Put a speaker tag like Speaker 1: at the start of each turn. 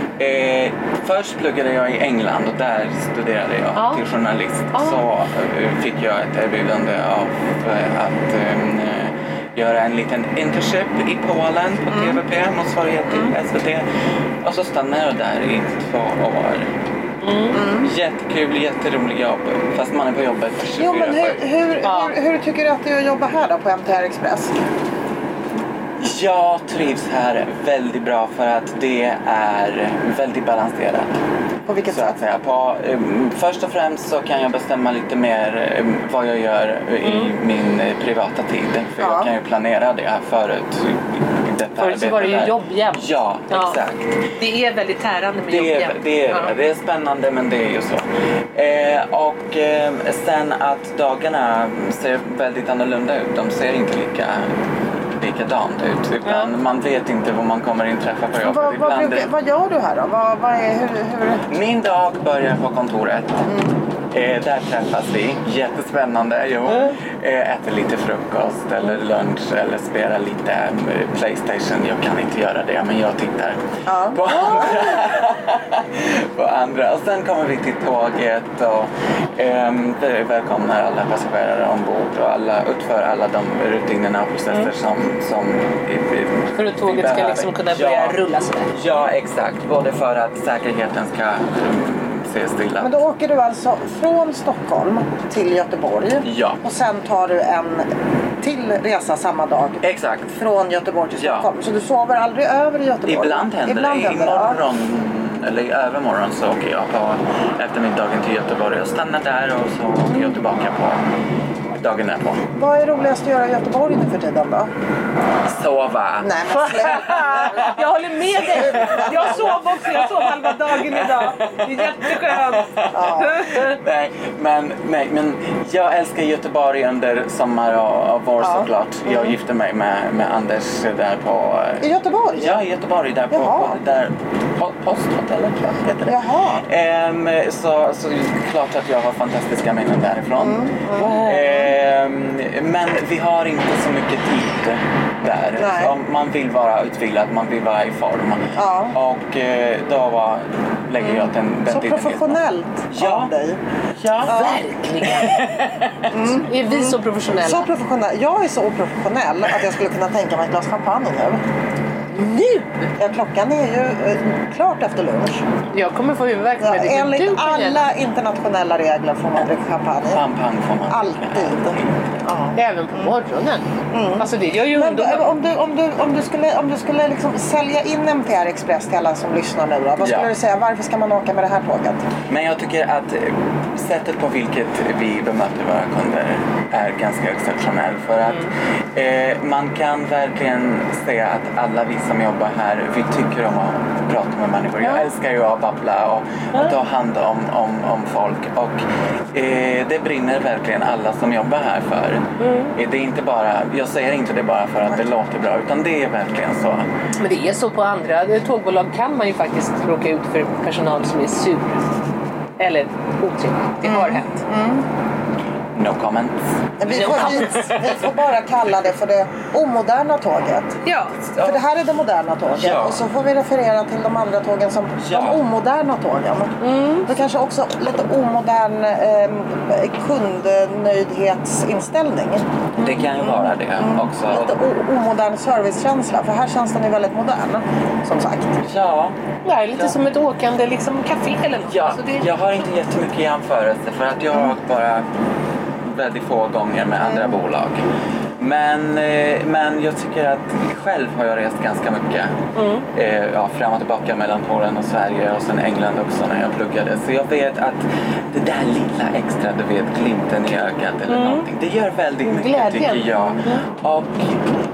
Speaker 1: Eh, först pluggade jag i England och där studerade jag
Speaker 2: Ja.
Speaker 1: till journalist.
Speaker 2: Ah.
Speaker 1: Så eh, fick jag ett erbjudande av eh, att ehm, eh, göra en liten internship i Polen på
Speaker 2: Mm.
Speaker 1: TVP, motsvarighet till SVT. Och så stannade jag där i två år.
Speaker 2: Mm.
Speaker 3: Mm.
Speaker 1: Jättekul, jätterolig jobb. Fast man är på jobbet 24
Speaker 3: Jo, men hur,
Speaker 1: sju.
Speaker 3: hur,
Speaker 2: Ja.
Speaker 3: hur, hur tycker du att det är att jobba här då på MTR Express?
Speaker 1: Jag trivs här väldigt bra för att det är väldigt balanserat.
Speaker 3: På vilket
Speaker 1: så att
Speaker 3: sätt?
Speaker 1: säga. På, ehm, först och främst så kan jag bestämma lite mer ehm, vad jag gör i
Speaker 2: Mm.
Speaker 1: min eh, privata tid. För
Speaker 3: Ja.
Speaker 1: jag kan ju planera det här förut. Detta
Speaker 2: Förut så var det
Speaker 1: arbete
Speaker 2: ju
Speaker 1: där.
Speaker 2: jobb jämt.
Speaker 1: Ja, exakt.
Speaker 2: Det är väldigt tärande med jobb
Speaker 1: Det är
Speaker 2: jämt.
Speaker 1: det, är,
Speaker 2: Ja.
Speaker 1: det är spännande men det är ju så. Eh, och eh, sen att dagarna ser väldigt annorlunda ut. De ser inte lika likadant ut. Utan
Speaker 2: Ja.
Speaker 1: man vet inte vad man kommer inträffa på jobbet.
Speaker 3: Vad, vad,
Speaker 1: Ibland
Speaker 3: brukar,
Speaker 1: är-
Speaker 3: vad gör du här då? Vad, vad är, hur, hur...
Speaker 1: Min dag börjar på kontoret.
Speaker 2: Mm.
Speaker 1: Eh, där träffas vi. Jättespännande. Jo. Eh, äter lite frukost eller
Speaker 2: Mm.
Speaker 1: lunch eller spelar lite eh, Playstation. Jag kan inte göra det men jag tittar
Speaker 3: Ja.
Speaker 1: på, andra. på andra. Och sen kommer vi till tåget och ehm, vi välkomnar alla passagerare ombord och alla, utför alla de rutinerna och processer som, som vi, vi,
Speaker 2: Mm. För att tåget ska
Speaker 1: behöver.
Speaker 2: liksom kunna
Speaker 1: Ja.
Speaker 2: börja rulla sådär.
Speaker 1: Ja, exakt. Både för att säkerheten ska mm, se stilla.
Speaker 3: Men då åker du alltså från Stockholm till Göteborg
Speaker 1: Ja.
Speaker 3: och sen tar du en till resa samma dag
Speaker 1: Exakt.
Speaker 3: från Göteborg till
Speaker 1: Ja.
Speaker 3: Stockholm. Så du sover aldrig över i Göteborg?
Speaker 1: Ibland händer
Speaker 3: Ibland
Speaker 1: det.
Speaker 3: händer ja.
Speaker 1: Imorgon eller i övermorgon så åker jag på eftermiddagen till Göteborg och stannar där och så åker jag tillbaka på dagen därpå.
Speaker 3: Vad är roligast att göra i Göteborg nu för tiden då?
Speaker 1: Sova.
Speaker 3: Nej men sluta.
Speaker 2: Jag håller med dig. Jag sov också. Jag sov halva dagen idag. Det är jätteskönt.
Speaker 1: Nej, men, nej, men jag älskar Göteborg under sommar och, och vår
Speaker 3: Ja.
Speaker 1: såklart. Jag gifte mig med, med Anders där på... eh,
Speaker 3: I Göteborg?
Speaker 1: Ja, i Göteborg. Där på,
Speaker 3: Jaha.
Speaker 1: på där, po- posthotellet tror jag heter det.
Speaker 3: Jaha.
Speaker 1: Ehm, så, så det är klart att jag har fantastiska minnen därifrån.
Speaker 3: Mm,
Speaker 1: Ehm, men vi har inte så mycket tid där.
Speaker 3: Nej.
Speaker 1: Så om man vill vara utvilad, man vill vara i form.
Speaker 3: Ja.
Speaker 1: Och eh, då var, lägger jag den, den
Speaker 3: Så
Speaker 1: tiden just nu.
Speaker 3: professionellt
Speaker 1: Ja.
Speaker 3: av dig.
Speaker 1: Ja.
Speaker 2: Verkligen. Är vi så
Speaker 3: Så
Speaker 2: professionella?
Speaker 3: professionell. Jag är så oprofessionell att jag skulle kunna tänka mig ett glas champagne nu.
Speaker 2: Nu!
Speaker 3: Ja, klockan är ju eh, klart efter lunch.
Speaker 2: Jag kommer få huvudvärk
Speaker 3: Ja,
Speaker 2: med det. men
Speaker 3: enligt
Speaker 2: du kan göra
Speaker 3: alla internationella regler får man dricka champagne.
Speaker 1: Pang, pang får man.
Speaker 3: Alltid. Ja.
Speaker 2: det. Även på morgonen.
Speaker 1: Mm.
Speaker 2: Alltså det gör ju
Speaker 3: Men
Speaker 2: ungdomar.
Speaker 3: då, om du, om du, om du skulle, om du skulle liksom sälja in en PR Express till alla som lyssnar nu då, vad skulle
Speaker 1: Ja.
Speaker 3: du säga? Varför ska man åka med det här tåget?
Speaker 1: Men jag tycker att eh, sättet på vilket vi bemöter våra kunder är ganska exceptionellt. För att eh, man kan verkligen se att alla vi som jobbar här, vi tycker om att prata med människor. Jag älskar ju att babbla och, och ta hand om, om, om folk. Och eh, det brinner verkligen alla som jobbar här för. Eh, Det är inte bara, jag säger inte det bara för att det låter bra, utan det är verkligen så.
Speaker 2: Men det är så på andra tågbolag kan man ju faktiskt råka ut för personal som är sur. Eller otrevlig. Det har hänt.
Speaker 1: No comments.
Speaker 3: Vi får, vi, vi får bara kalla det för det omoderna tåget.
Speaker 2: Ja.
Speaker 3: För det här är det moderna tåget
Speaker 1: Ja.
Speaker 3: och så får vi referera till de andra tågen som
Speaker 1: Ja.
Speaker 3: de omoderna tågen. Mm. Det kanske också lite omodern eh, kundnöjdhetsinställning.
Speaker 1: Det kan ju vara det också.
Speaker 3: Lite o- omodern servicekänsla för här känns den ju väldigt modern som sagt.
Speaker 1: Ja.
Speaker 2: Det här är lite som ett åkande liksom, café eller något.
Speaker 1: Ja,
Speaker 2: Alltså det,
Speaker 1: jag har inte jättemycket jämförelse för att jag har åkt bara väldigt få gånger med andra
Speaker 2: Mm.
Speaker 1: bolag. Men, eh, men jag tycker att själv har jag rest ganska mycket.
Speaker 2: Mm.
Speaker 1: Eh, Ja, fram och tillbaka mellan Polen och Sverige och sen England också när jag pluggade. Så jag vet att det där lilla extra, du vet glimten i ögat eller någonting. Det gör väldigt mycket
Speaker 2: Mm. Glädjen. Mm.
Speaker 1: tycker jag. Och,